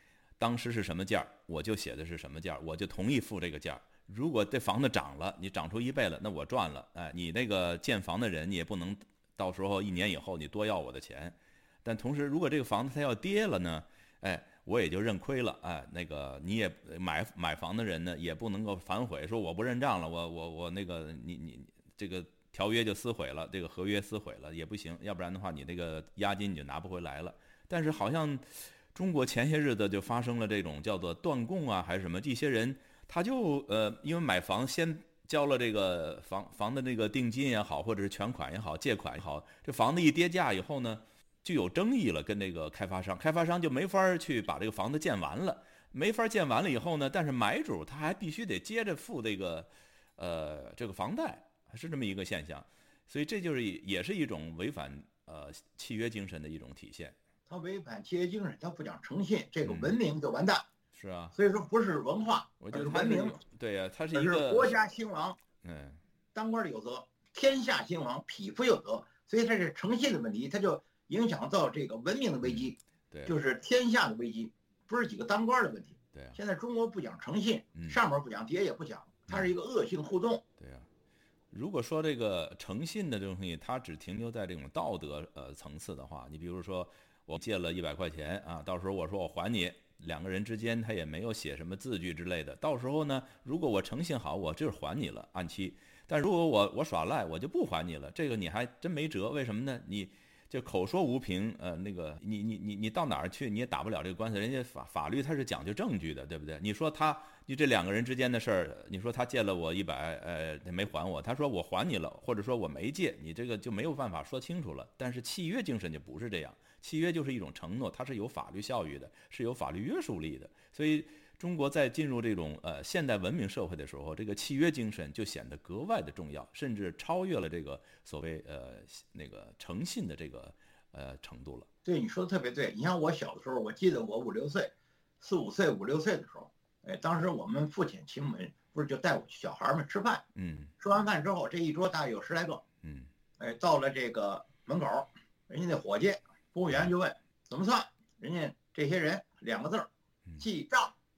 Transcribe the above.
当时是什么价儿，我就写的是什么价儿，我就同意付这个价儿。如果这房子涨了，你涨出一倍了，那我赚了。哎，你那个建房的人，你也不能到时候一年以后你多要我的钱。但同时，如果这个房子它要跌了呢，哎，我也就认亏了，哎，那个你也买买房的人呢，也不能够反悔，说我不认账了，我我我那个你你这个条约就撕毁了，这个合约撕毁了也不行，要不然的话你那个押金你就拿不回来了。但是好像中国前些日子就发生了这种叫做断供啊，还是什么，这些人他就呃因为买房先。交了这个房房的那个定金也好，或者是全款也好，借款也好，这房子一跌价以后呢，就有争议了，跟这个开发商，开发商就没法儿去把这个房子建完了，没法儿建完了以后呢，但是买主他还必须得接着付这个，呃，这个房贷，是这么一个现象，所以这就是也是一种违反呃契约精神的一种体现，他违反契约精神，他不讲诚信，这个嗯文明就完蛋。是啊，所以说不是文化，我觉而得是他文是明，对呀、他是而一是国个，家兴亡，嗯当官的有责，天下兴亡，匹夫有责。所以这是诚信的问题，它就影响到这个文明的危机，嗯对，就是天下的危机，不是几个当官的问题。对呀、现在中国不讲诚信，嗯上面不讲，底下也不讲，它是一个恶性互动。对呀、如果说这个诚信的这种东西，它只停留在这种道德呃层次的话，你比如说我借了一百块钱啊，到时候我说我还你，两个人之间他也没有写什么字据之类的，到时候呢，如果我诚信好，我就是还你了，按期。但如果我我耍赖，我就不还你了，这个你还真没辙，为什么呢？你就口说无凭，呃，那个你你你你到哪儿去你也打不了这个官司，人家法法律它是讲究证据的，对不对？你说他你这两个人之间的事儿，你说他借了我一百，呃，他没还我，他说我还你了，或者说我没借，你这个就没有办法说清楚了。但是契约精神就不是这样，契约就是一种承诺，它是有法律效益的，是有法律约束力的。所以中国在进入这种呃现代文明社会的时候，这个契约精神就显得格外的重要，甚至超越了这个所谓呃那个诚信的这个呃程度了。对，你说的特别对。你像我小的时候，我记得我五六岁，四五岁、五六岁的时候，哎，当时我们父亲亲们不是就带我去小孩儿们吃饭，嗯吃完饭之后，这一桌大概有十来个，嗯哎，到了这个门口儿，人家那伙计、服务员就问怎么算，人家这些人两个字儿嗯，记账。